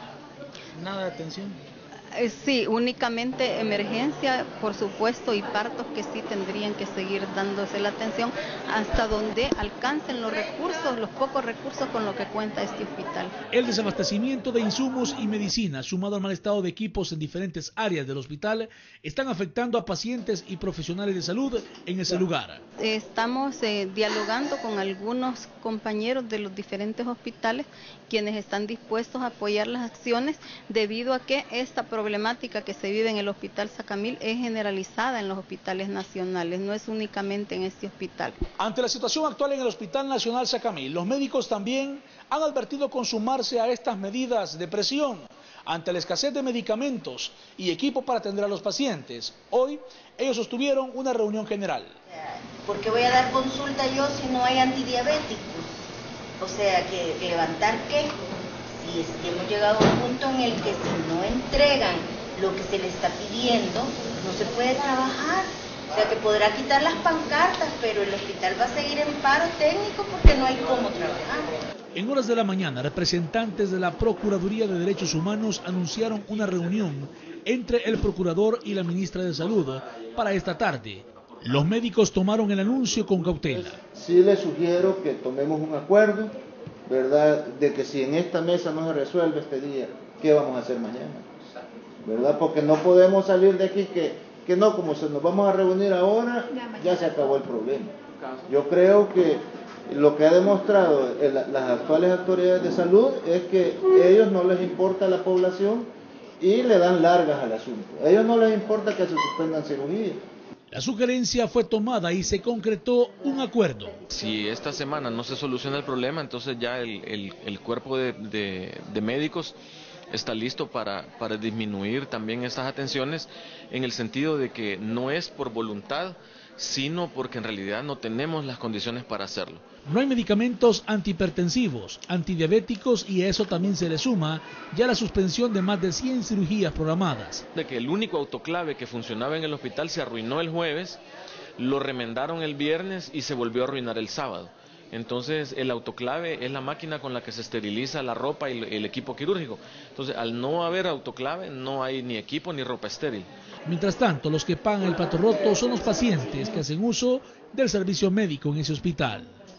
Nada de atención. Eh, sí, únicamente emergencia, por supuesto, y partos que sí tendrían que seguir dándose la atención hasta donde alcancen los recursos, los pocos recursos con los que cuenta este hospital. El desabastecimiento de insumos y medicinas, sumado al mal estado de equipos en diferentes áreas del hospital, están afectando a pacientes y profesionales de salud en ese lugar. Estamos eh, dialogando con algunos compañeros de los diferentes hospitales quienes están dispuestos a apoyar las acciones debido a que esta problemática que se vive en el Hospital Sacamil es generalizada en los hospitales nacionales, no es únicamente en este hospital. Ante la situación actual en el Hospital Nacional Sacamil, los médicos también han advertido consumarse a estas medidas de presión ante la escasez de medicamentos y equipo para atender a los pacientes. Hoy ellos sostuvieron una reunión general. ¿Por qué voy a dar consulta yo si no hay antidiabéticos? O sea, que levantar qué? Si es que hemos llegado a un punto en el que si no entregan lo que se les está pidiendo, no se puede trabajar. O sea, que podrá quitar las pancartas, pero el hospital va a seguir en paro técnico porque no hay cómo trabajar. En horas de la mañana, representantes de la Procuraduría de Derechos Humanos anunciaron una reunión entre el procurador y la ministra de Salud para esta tarde. Los médicos tomaron el anuncio con cautela. Sí les sugiero que tomemos un acuerdo, ¿verdad? De que si en esta mesa no se resuelve este día, ¿qué vamos a hacer mañana? ¿Verdad? Porque no podemos salir de aquí que, que no, como se nos vamos a reunir ahora, ya se acabó el problema. Yo creo que lo que ha demostrado las actuales autoridades de salud es que a ellos no les importa la población y le dan largas al asunto. A ellos no les importa que se suspendan cirugías. La sugerencia fue tomada y se concretó un acuerdo. Si esta semana no se soluciona el problema, entonces ya el, cuerpo de, médicos está listo para, para disminuir también estas atenciones en el sentido de que no es por voluntad, sino porque en realidad no tenemos las condiciones para hacerlo. No hay medicamentos antihipertensivos, antidiabéticos y a eso también se le suma ya la suspensión de más de 100 cirugías programadas. De que el único autoclave que funcionaba en el hospital se arruinó el jueves, lo remendaron el viernes y se volvió a arruinar el sábado. Entonces el autoclave es la máquina con la que se esteriliza la ropa y el equipo quirúrgico. Entonces al no haber autoclave no hay ni equipo ni ropa estéril. Mientras tanto, los que pagan el plato roto son los pacientes que hacen uso del servicio médico en ese hospital.